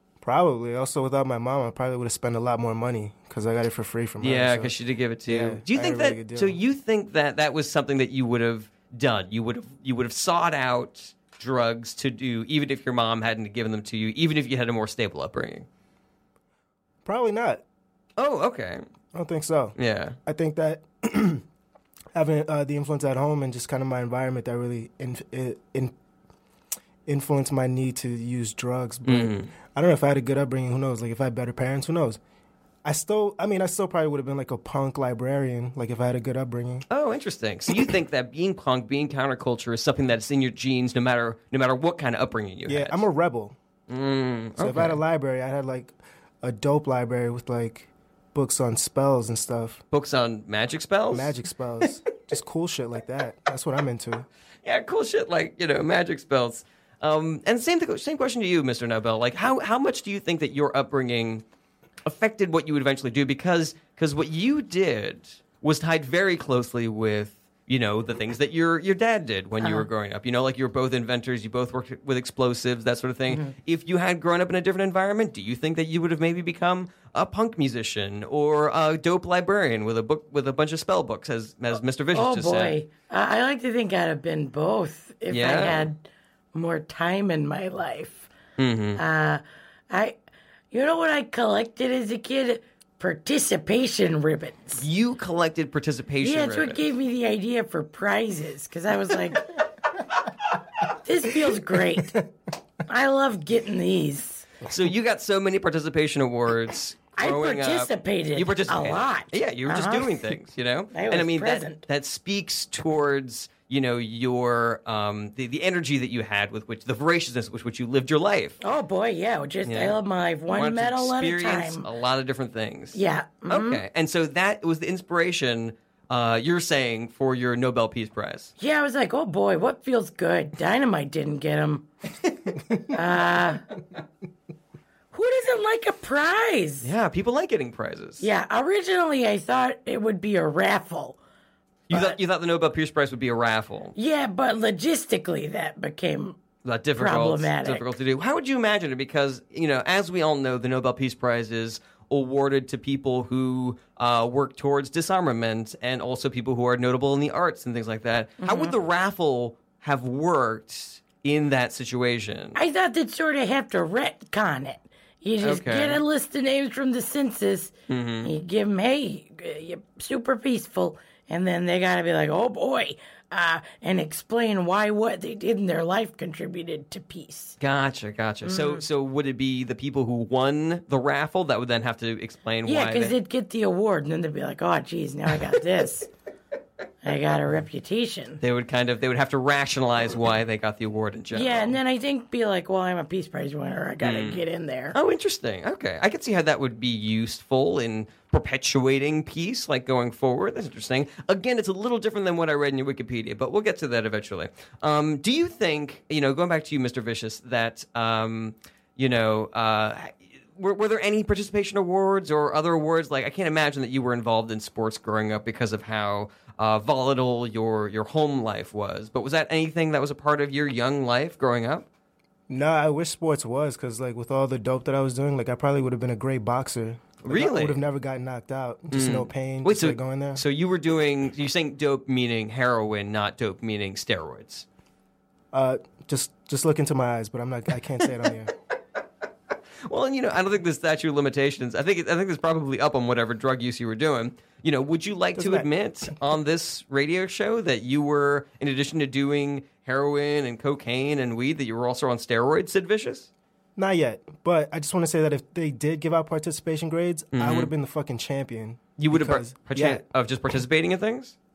probably also without my mom. I probably would have spent a lot more money because I got it for free from her. yeah so- because she did give it to you Yeah, do you I think had a really that good so deal. you think that that was something that you would have done you would have you would have sought out drugs to do even if your mom hadn't given them to you even if you had a more stable upbringing probably not. oh okay I don't think so. yeah I think that having uh, the influence at home and just kind of my environment that really in, in, in influenced my need to use drugs. But Mm-hmm. I don't know if I had a good upbringing. Who knows? Like if I had better parents, who knows? I still, I mean, I still probably would have been like a punk librarian. Like if I had a good upbringing. Oh, interesting. So you think that being punk, being counterculture, is something that's in your genes, no matter no matter what kind of upbringing you Yeah, had. I'm a rebel. So if I had a Mm, Okay. library, I had like a dope library with like books on spells and stuff, books on magic spells, magic spells, just cool shit like that. That's what I'm into. yeah, cool shit like you know magic spells. Um, and same thing, same question to you, Mr. Nobel. Like, how how much do you think that your upbringing affected what you would eventually do? Because because what you did was tied very closely with you know the things that your your dad did when Uh-huh. you were growing up. You know, like you were both inventors, you both worked with explosives, that sort of thing. Mm-hmm. If you had grown up in a different environment, do you think that you would have maybe become a punk musician or a dope librarian with a book with a bunch of spell books, as as Mr. Vicious oh just boy, said? I-, I like to think I'd have been both if I Yeah. had more time in my life. Mm-hmm. Uh, I, you know what I collected as a kid? Participation ribbons. You collected participation. Yeah, that's what ribbons. gave me the idea for prizes because I was like, this feels great. I love getting these. So you got so many participation awards. I growing up. participated you participated a lot. Yeah, you were just Uh-huh. doing things, you know. I and I was mean that present. that speaks towards you know your um the, the energy that you had with which the voraciousness with which you lived your life. Oh boy, yeah. Just I Yeah. love my one Wanted to medal at a experience time. A Oh. lot of different things. Yeah. mm, Mm-hmm. Okay, and so that was the inspiration. Uh, you're saying for your Nobel Peace Prize. Yeah, I was like, oh boy, what feels good? Dynamite didn't get him. uh, who doesn't like a prize? Yeah, people like getting prizes. Yeah, originally I thought it would be a raffle. you thought you thought the Nobel Peace Prize would be a raffle. Yeah, but logistically that became that difficult, Problematic. difficult to do. How would you imagine it? Because you know, as we all know, the Nobel Peace Prize is awarded to people who uh, work towards disarmament and also people who are notable in the arts and things like that. How Mm-hmm. would the raffle have worked in that situation? I thought they'd sort of have to retcon it You just Okay. Mm-hmm. get a list of names from the census. You give them, hey, you're super peaceful, and then they gotta be like, oh boy, uh, and explain why what they did in their life contributed to peace. Gotcha, gotcha. So, Mm-hmm. so would it be the people who won the raffle that would then have to explain Yeah, why? because they- they'd get the award, and then they'd be like, oh, geez, now I got this. I got a reputation. they would kind of they would have to rationalize why they got the award in general. Yeah, and then I think be like, well, I'm a Peace Prize winner. I gotta get in there. Oh, interesting. Okay, I could see how that would be useful in perpetuating peace, like going forward. That's interesting. Again, it's a little different than what I read in your Wikipedia, but we'll get to that eventually. Um, do you think, you know, going back to you, Mr. Vicious, that um, you know, uh, were, were there any participation awards or other awards? Like, I can't imagine that you were involved in sports growing up because of how uh, volatile your your home life was. But was that anything that was a part of your young life growing up? No, I wish sports was because like with all the dope that I was doing, like I probably would have been a great boxer. Like, Really? Mm. I would have never gotten knocked out. Just no pain. Wait, just so like going there. So you were doing? You're saying dope meaning heroin, not dope meaning steroids. uh, just just look into my eyes, but I'm not. I can't say it on here. Well, and you know, I don't think the statute of limitations. I think it- I think it's probably up on whatever drug use you were doing. You know, would you like to Doesn't that- admit on this radio show that you were, in addition to doing heroin and cocaine and weed, that you were also on steroids? Sid Vicious. Not yet. But I just want to say that if they did give out participation grades, Mm-hmm. I would have been the fucking champion. You would have par- because- partic- yeah, of just participating in things.